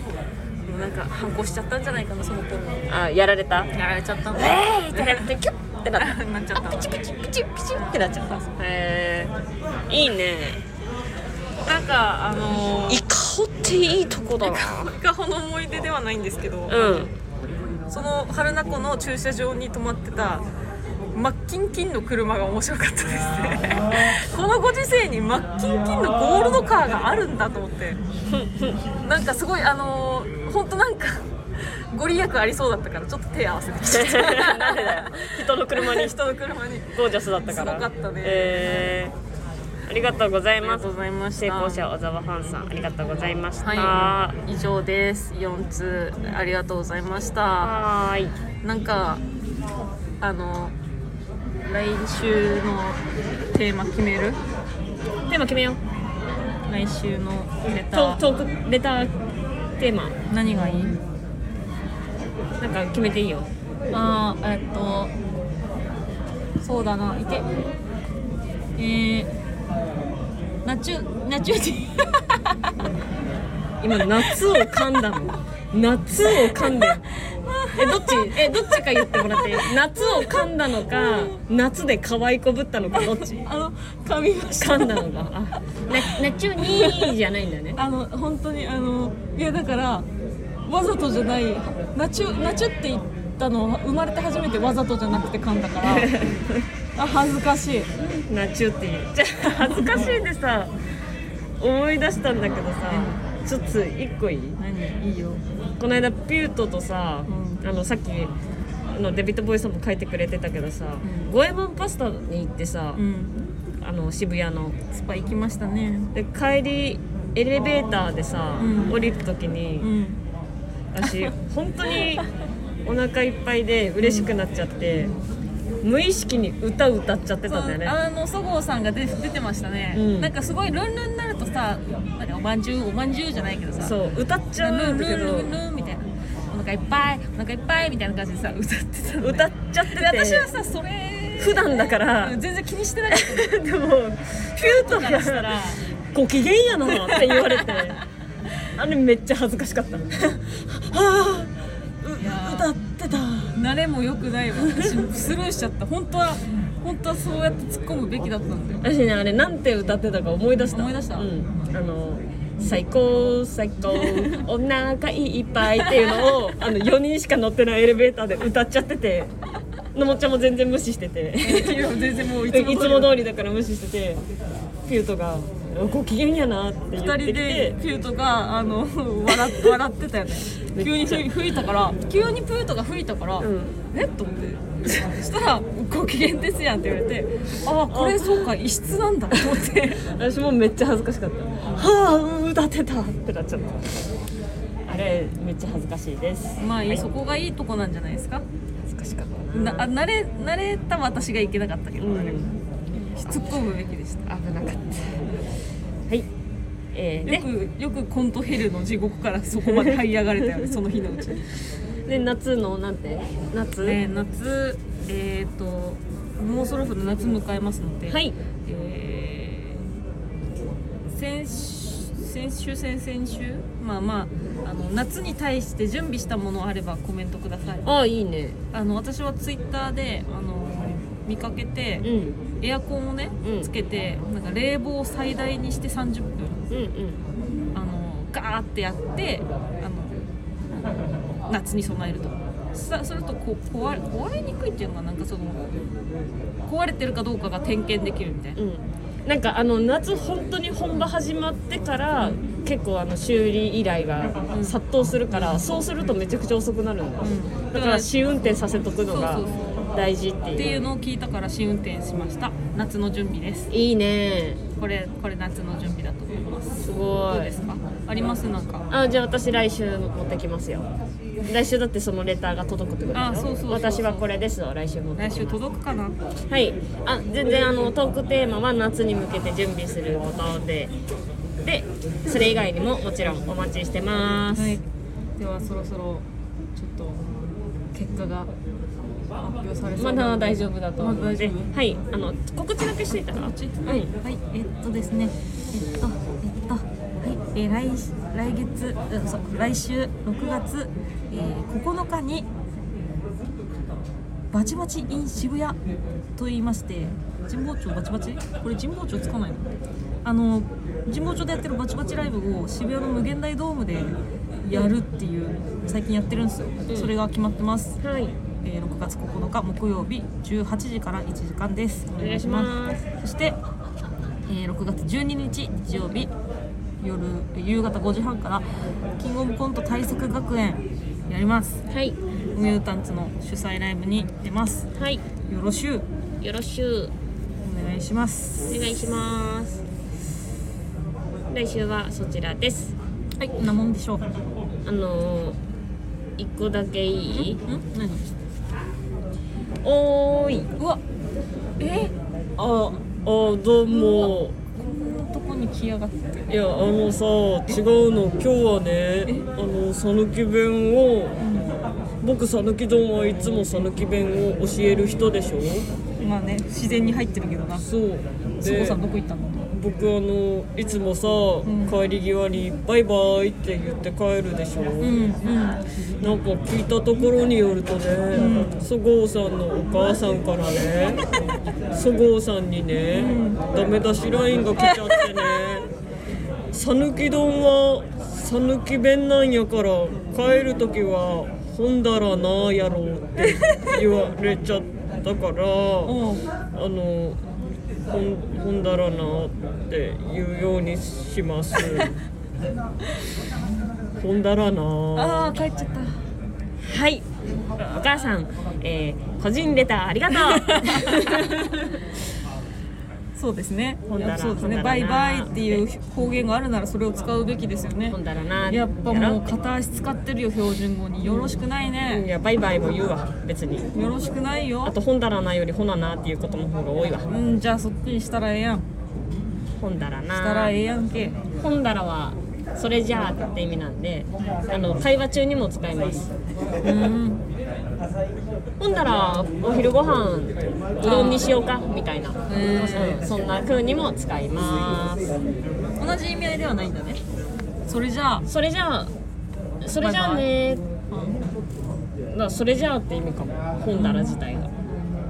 うなんか反抗しちゃったんじゃないかなその子にあやられたやられちゃったのえーってなってキュッてなった なっちゃったピチピチピチピチってなっちゃったへえいいねなんかあのー、イカホっていいとこだなイカホの思い出ではないんですけど、うん その春名湖の駐車場に止まってたマッキンキンの車が面白かったですね このご時世にマッキンキンのゴールドカーがあるんだと思ってなんかすごいあのー、ほんとなんかご利益ありそうだったからちょっと手合わせてきちゃっなんでだよ人の車にた人の車にゴージャスだったからすごかったねえーありがとうございありがますとうございました成功者小沢ファンさんありがとうございましたははい以上です4通ありがとうございましたーいなんかあの来週のテーマ決めるテーマ決めよう来週のネトタトークレターテーマ何がいいなんか決めていいよあーえっとそうだないてえー、ナチュナチュティ 今夏を噛んだの夏を噛んでえどっち えどっちか言ってもらっていい夏を噛んだのか夏で可愛いこぶったのかどっちあの噛みました噛んだのかあねねチュニーじゃないんだね あの本当にあのいやだからわざとじゃないナチュナチュって言ったの生まれて初めてわざとじゃなくて噛んだ からあ恥ずかしいナチュっていうじゃあ恥ずかしいんでさ思い出したんだけどさちょっと一個いい何いいよこの間ピュートとさ、うあのさっきあのデビットボーイさんも書いてくれてたけどさ、うん五右衛門パスタに行ってさ、んあの渋谷のスパ行きましたねで帰りエレベーターでさ、うん降りる時に、ん私本当にお腹いっぱいで嬉しくなっちゃって、無意識に歌歌っちゃってたんだよねあのそごうさんが出出てましたね、うんなんかすごいルンルンになるとさなんかおまんじゅうおまんじゅうじゃないけどさそうう歌っちゃルうンんだけルンどルンルンみたいなお腹いっぱいお腹いっぱいみたいな感じでさ歌ってたのね歌っちゃっててで私はさそれ普段だから全然気にしてないけ どでもピュートからがしたらご機嫌やなって言われてあれめっちゃ恥ずかしかったあいあやー歌ってた慣れも良くないわ私もスルーしちゃった本当は本当はそうやって突っ込むべきだったんだよ私ねあれなんて歌ってたか思い出した思い出したうん、あの最高最高お腹いっぱいっていうの をあの4人しか乗ってないエレベーターで歌っちゃっててのもっちゃんも全然無視してていや全然もういいつもつも通りだから無視しててピュートが「ご機嫌やな」って言っ2人てきでてピュートがあ の笑っ笑ってたよねめっ 急にちゃふい吹いたから急にプートが吹いたから、んえっと思 ってそしたら「ご機嫌ですやん」って言われてああこれそうか異質なんだと思 って私もめっちゃ恥ずかしかった「はあ歌ってた」ってなっちゃったあれめっちゃ恥ずかしいですまあいい、はいそこがいいとこなんじゃないですか恥ずかしかったなあ慣れ慣れた私がいけなかったけど、うんあれも突っ込むべきでした危なかったはいえー、よねくよくコントヘルの地獄からそこまで這い上がれた よねその日のうちに、で夏のなんて夏、えー夏えっ、ともうそろそろ夏迎えますので、はいえー先週先週先々週まあまああの夏に対して準備したものあればコメントくださいああいいねあの私はツイッターであの見かけて、うんエアコンをね、うんつけてなんか冷房を最大にして30分うんうんあのガーってやってあの夏に備えるとさするとこう壊れ壊れにくいっていうのがなんかその壊れてるかどうかが点検できるみたいなうんなんかあの夏本当に本場始まってから結構あの修理依頼が殺到するから、そうするとめちゃくちゃ遅くなるんだよ、うんだから試運転させとくのがそうそう大事っていうっていうのを聞いたから試運転しました夏の準備ですいいねこれこれ夏の準備だと思いますすごどいうですかありますなんかあじゃあ私来週持ってきますよ来週だってそのレターが届くってことでしょあそうそうそうそう私はこれですを来週持ってきま来す週届くかなはい、あ全然あのトークテーマは夏に向けて準備することででそれ以外にももちろんお待ちしてます、はいではそろそろちょっと結果が発表されそうまなだので大丈夫だと思うまだの大丈で、夫はいあの告知だけしといたらはういん、はい、えっとですね、えっと、えっと、はい、えー来し、来月、うん、そう、来週6月、えー、9日に。バチバチ in 渋谷と言いまして、神保町バチバチ、これ神保町つかないの。あの、神保町でやってるバチバチライブを渋谷の無限大ドームでやるっていう、最近やってるんですよ。んそれが決まってます。はいえー6月9日木曜日18時から1時間ですお願いしますそして、えー6月12日日曜日夜夕方5時半からキングオブコント対策学園やりますはいミュータンツの主催ライブに出ますはいよろしゅうよろしゅお願いしますうお願いします来週はそちらですはいこんなもんでしょううんあのー、1個だけいい何おーいうわえああどうもこんなとこに来やがっいてやあのさ違うの今日はねあの讃岐弁を僕讃岐丼はいつも讃岐弁を教える人でしょまあね自然に入ってるけどなそうそこでさんどこ行ったの僕あのいつもさ、帰り際に「バイバイ」って言って帰るでしょ、うんうんなんか聞いたところによるとね、そごうさんのお母さんからねそごうさんにね、ダメ出しラインが来ちゃってね「讃岐丼は讃岐弁なんやから帰る時は本だらなやろ」って言われちゃったからおうあの本本だらなって言うようにし ます。本だらな。ああ帰っちゃったはい。お母さん、えー、個人レターあり がとう。そうですねほんだらそうですほねんだバらイなバイっていう方言があるならそれを使うべきですよねほんだらな。やっぱもうや片足使ってるよ標準語によろしくないろ。いねやバイバイも言うわ別に。よろしくないあよとほんだらなよりほななっていうことの方が多いわ。うんじゃあそっちにしたらええやんしほんだらな。たらええやんけほんだらはそれじゃあって意味なんで、あの会話中にも使います。うんほんだらお昼ご飯うどんにしようかみたいな。うんそんな風にも使います。同じ意味合いではないんだねそれじゃあそれじゃあそれじゃあねだからそれじゃあって意味かも本棚自体が、